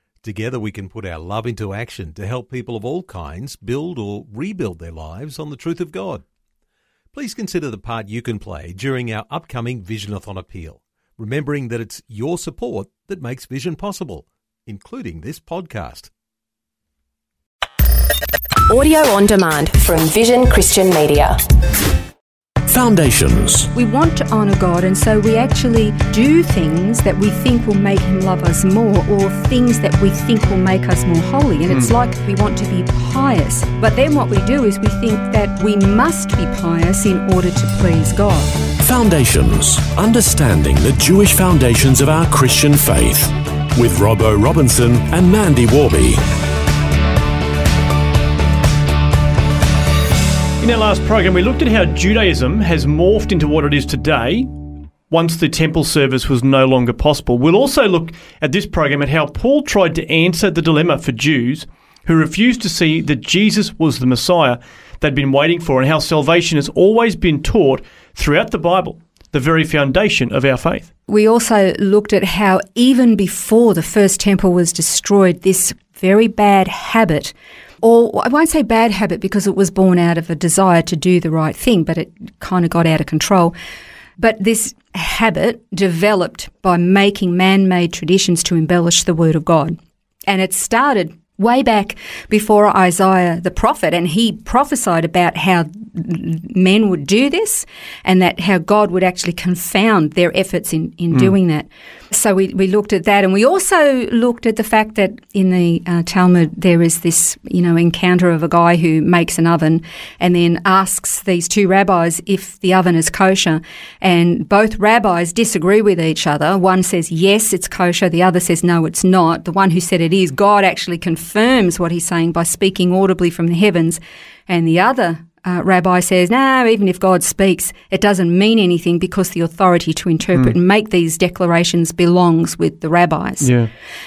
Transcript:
Together we can put our love into action to help people of all kinds build or rebuild their lives on the truth of God. Please consider the part you can play during our upcoming Visionathon appeal, remembering that it's your support that makes Vision possible, including this podcast. Audio on demand from Vision Christian Media. Foundations. We want to honour God, and so we actually do things that we think will make Him love us more, or things that we think will make us more holy. And it's hmm. like we want to be pious. But then what we do is we think that we must be pious in order to please God. Foundations. Understanding the Jewish foundations of our Christian faith. With Robbo Robinson and Mandy Warby. In our last program, we looked at how Judaism has morphed into what it is today once the temple service was no longer possible. We'll also look at this program at how Paul tried to answer the dilemma for Jews who refused to see that Jesus was the Messiah they'd been waiting for, and how salvation has always been taught throughout the Bible, the very foundation of our faith. We also looked at how even before the first temple was destroyed, this very bad habit, or I won't say bad habit because it was born out of a desire to do the right thing, but it kind of got out of control. But this habit developed by making man made traditions to embellish the Word of God. And it started way back before Isaiah the prophet, and he prophesied about how men would do this and that how God would actually confound their efforts in, in doing that. So we, we looked at that, and we also looked at the fact that in the uh, Talmud there is this you know encounter of a guy who makes an oven and then asks these two rabbis if the oven is kosher, and both rabbis disagree with each other. One says yes, it's kosher. The other says no, it's not. The one who said it is, God actually confirms what he's saying by speaking audibly from the heavens, and the other uh, rabbi says, no, even if God speaks, it doesn't mean anything because the authority to interpret and make these declarations belongs with the rabbis. Yeah.